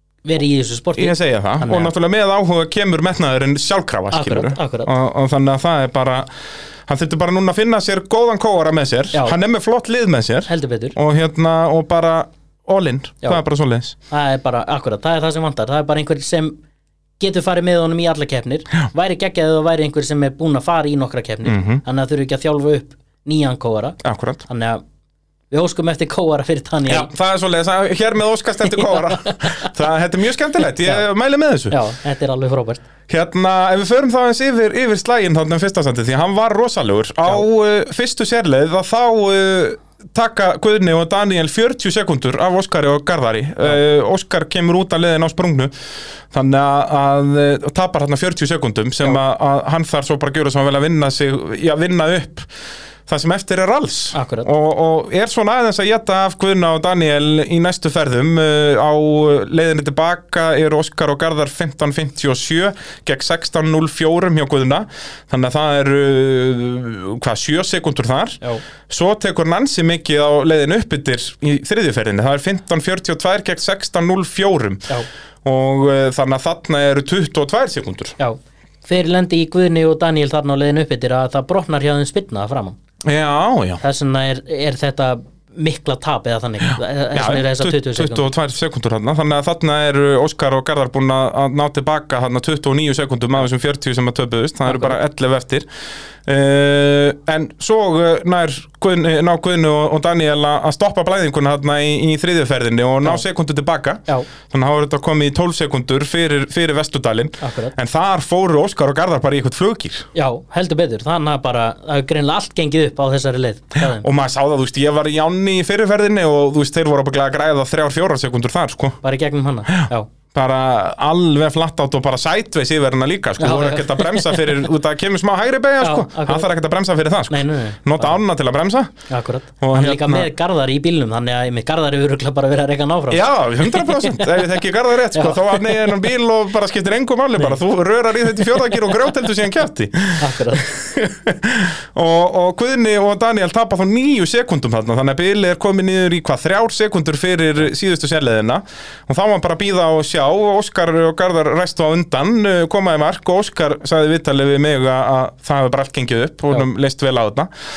vera í þessu sporti. ég segja það, Þannig og að- náttúrulega með áhuga kemur metnaðurinn sjálfkrafa skilur Akkurat, akkurat. Og, og þannig að það er bara hann þurfti bara núna að finna sér góðan kóara með sér Já. hann er með flott lið með sér Heldur betur. og hérna og bara all in, Já. það er bara svoleiðis Það er bara, akkurat, það er það sem vantar. Það er bara einhver sem getur farið með honum í alla keppnir væri geggjað eða væri einhver sem er búinn að fara í nokkra keppnir þannig að þurfi ekki að þjálfa upp nýjan kóara Akkurat þannig að við óskum eftir kóara fyrir Daniel Já, það er svolítið, hér með óskast eftir kóra Það, þetta er mjög skemmtilegt, ég mæli með þessu Já, þetta er alveg frábært Hérna, ef við förum þá eins yfir, yfir slægin þannig um fyrsta sandi, því hann var rosalegur á uh, fyrstu sérleið að þá uh, taka Guðni og Daniel 40 sekundur af Óskari og Garðari uh, Óskar kemur út af leiðin á sprungnu þannig að, að uh, tapar hann 40 sekundum sem að, að hann þarf svo bara að gjöra sem hann vel að vinna, sig, já, vinna upp það sem eftir er alls Akkurat. og, og er svona aðeins að geta af Guðna og Daniel í næstu ferðum uh, á leiðinni tilbaka eru Óskar og Garðar 15.57 gegn 16.04 hjá Guðna þannig að það eru uh, hvað, 7 sekundur þar Já. svo tekur Nancy mikið á leiðin uppbyttir í þriðju ferðinni, það er 15.42 gegn 16.04 Já. og uh, þannig að þarna eru 22 sekundur Já, þeir lendi í Guðni og Daniel þarna á leiðin uppbyttir að það brotnar hjá þeim spilna framum Já, já þess vegna er, er þetta mikla tap eða þannig þess vegna er þess að 20 sekund 22 sekundur hann, þannig að þarna eru Óskar og Garðar búin að að ná tilbaka hann 29 sekundum af þessum 40 sem að töpuðust, það eru bara 11 eftir uh, en svo uh, nær Guðni, ná Guðnu og, og Daniel að að stoppa blæðinguna hann í, í þriðjuferðinni og ná sekundu tilbaka Já. þannig að það voru þetta komið í 12 sekundur fyrir, fyrir Vestudalinn, Akkurat. en þar fóru Óskar og Garðar bara í eitthvað flugir Já, heldur betur, þannig að bara það er greinlega allt gengið upp á þessari leið hjá þeim. og maður sá það, þú veist, ég var í áni í fyrirferðinni og þú veist, þeir voru ábyggilega að græða þrjár, fjórar sekundur þar, sko bara í gegnum hana Já, bara alveg flatt átt og bara sætveis yfir hennar líka sko, Já, þú voru já. ekkert að bremsa fyrir út að kemur smá hægri beigja Já, sko, akkurat. hann þarf ekkert að bremsa fyrir það sko Nei, nei, nei. nota ána til að bremsa akkurat Og Hann er líka hérna- með Garðar í bílnum þannig að með Garðar er öruglega bara verið að reyka náfram já, 100% ef ég þekki garða rétt sko, Já. þá var neginn hennar bíl og bara skiptir engum máli bara, þú rörar í þetta fjórðagir og grjóteldu síðan kjæfti Akkurat, og, og Guðni og Daniel tapa þá nýju sekundum þarna, þannig að bíl er komið niður í hvað þrjár sekundur fyrir síðustu sérleðina og þá var bara að býða og sjá og Óskar og Garðar ræstu á undan eh, komaði mark og Óskar sagði viðtalið við mig að, að það hefur bara allt gengið upp og honum leist vel á þetta